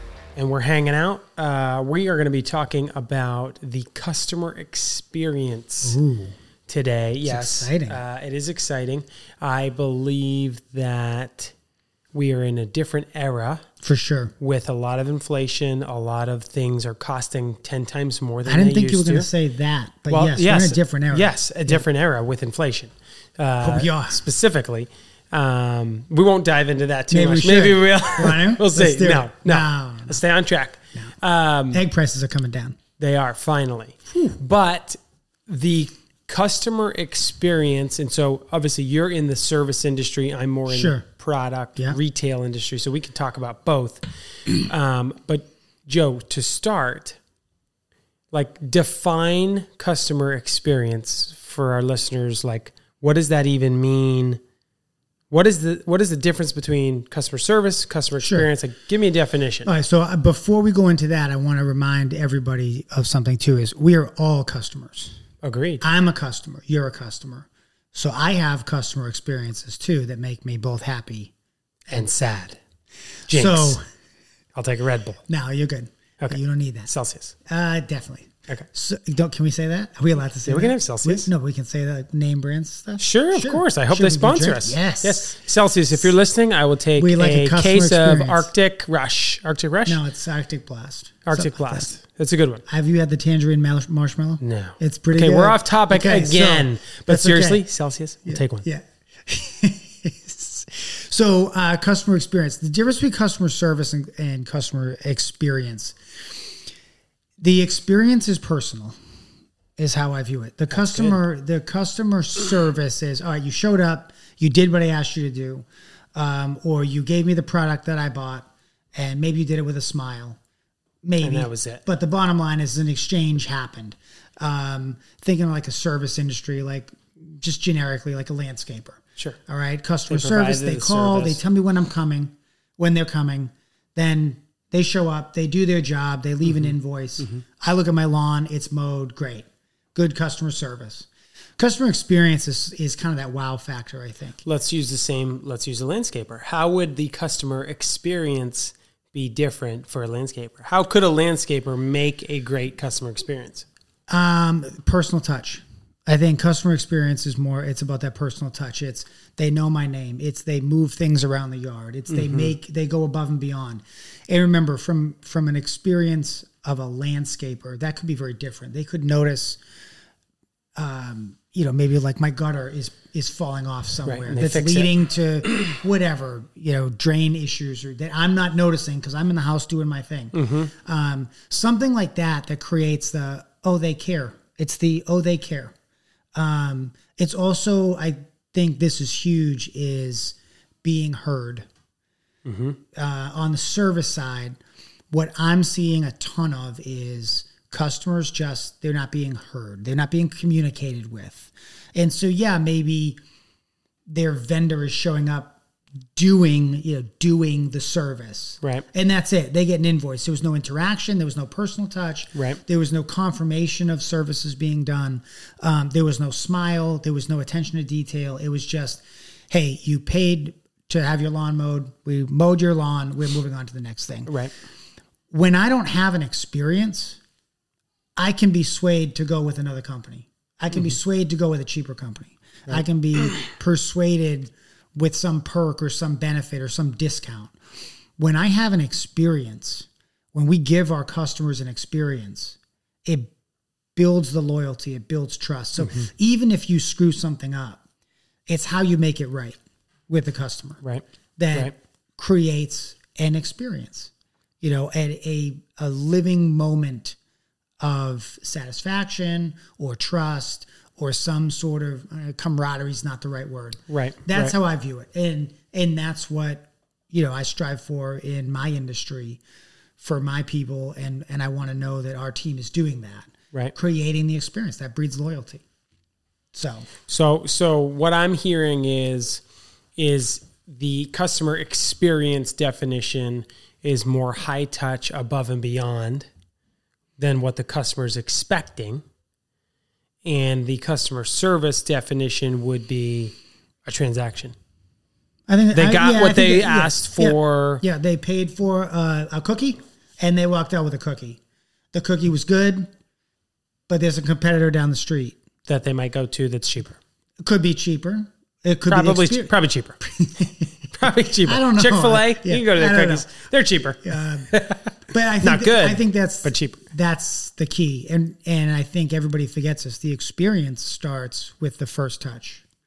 and we're hanging out. Uh, we are going to be talking about the customer experience today. yes, exciting. Uh, it is exciting. I believe that we are in a different era for sure. with a lot of inflation. A lot of things are costing ten times more than I didn't think you were going to. say that, but yes, we're in a different era. Yes, a different era with inflation. Uh, we are. specifically. Um, we won't dive into that too Maybe much. should. Maybe we will. We'll see. No, no, No, Let's stay on track. Um, egg prices are coming down. they are finally, but the customer experience, and so obviously you're in the service industry. I'm more in the Sure. product Yeah. retail industry, so we can talk about both. um, but Joe, to start, like define customer experience for our listeners. Like, what does that even mean? What is the what is the difference between customer service, customer Sure. experience? Like, give me a definition. All right, so uh, before we go into that, I want to remind everybody of something too: is we are all customers. Agreed. I'm a customer. You're a customer. So I have customer experiences too that make me both happy and sad. Jinx. So I'll take a Red Bull. now you're good. Okay. You don't need that. Celsius. Uh, definitely. Okay. So, don't, can we say that? Are we allowed to say Yeah, we that? can have Celsius. We- no, we can say the name brands stuff. Sure, of course. I hope Sure, they sponsor us. Yes. Yes. Celsius, if you're listening, I will take We like a a, case experience. of Arctic Rush. Arctic Rush? No, it's Arctic Blast. Arctic Something like Blast. That's a good one. Have you had the tangerine mar- marshmallow? No. It's pretty Okay, good. we're off topic Okay, so again. but seriously, okay. Celsius, we'll take one. Yeah. so, uh, customer experience. The difference between customer service and, and customer experience. The experience is personal, is how I view it. The customer, the customer service is all right. You showed up, you did what I asked you to do, um, or you gave me the product that I bought, and maybe you did it with a smile. Maybe And that was it. But the bottom line is an exchange happened. Um, thinking like a service industry, like just generically, like a landscaper. Sure. All right, customer They service. They the call. service. They tell me when I'm coming, when they're coming. Then they show up. They do their job. They leave Mm-hmm. an invoice. I look at my lawn. It's mowed. Great. Good customer service. Customer experience is, is kind of that wow factor. I think. Let's use the same, let's use a landscaper. How would the customer experience be different for a landscaper? How could a landscaper make a great customer experience? Um, personal touch. I think customer experience is more. It's about that personal touch. It's they know my name. It's they move things around the yard. It's they make they go above and beyond. And remember, from from an experience of a landscaper, that could be very different. They could notice, um, you know, maybe like my gutter is is falling off somewhere they that's fix it. leading to whatever you know drain issues or that I'm not noticing because I'm in the house doing my thing. Mm-hmm. Um, something like that that creates the oh they care. It's the oh they care. Um, it's also I think this is huge is being heard. Uh, on the service side, what I'm seeing a ton of is customers just they're not being heard. They're not being communicated with. And so yeah, maybe their vendor is showing up doing, you know, doing the service. Right. And that's it. They get an invoice. There was no interaction. There was no personal touch. Right. There was no confirmation of services being done. Um, there was no smile. There was no attention to detail. It was just, hey, you paid to have your lawn mowed. We mowed your lawn. We're moving on to the next thing. Right. When I don't have an experience, I can be swayed to go with another company. I can be swayed to go with a cheaper company. I can be persuaded with some perk or some benefit or some discount. When I have an experience, when we give our customers an experience, it builds the loyalty, it builds trust. So mm-hmm. even if you screw something up, it's how you make it right with the customer Right. that Right. creates an experience, you know, at a a living moment of satisfaction or trust or some sort of uh, camaraderie is not the right word. Right. That's right. how I view it, and and that's what you know I strive for in my industry for my people, and and I want to know that our team is doing that, Right. creating the experience that breeds loyalty. So So so what I'm hearing is is the customer experience definition is more high touch above and beyond than what the customer is expecting. And the customer service definition would be a transaction. I think They I- got yeah, what they asked yeah, for. Yeah, they paid for uh, a cookie, and they walked out with a cookie. The cookie was good, but there's a competitor down the street. that they might go to that's cheaper. It could be cheaper. It could be Probably, experience. probably cheaper. probably cheaper. I don't know. Chick Fil A, Yeah, you can go to their cookies. They're cheaper. But I think Not that- good, I think that's but cheaper. That's the key, and and I think everybody forgets this. The experience starts with the first touch.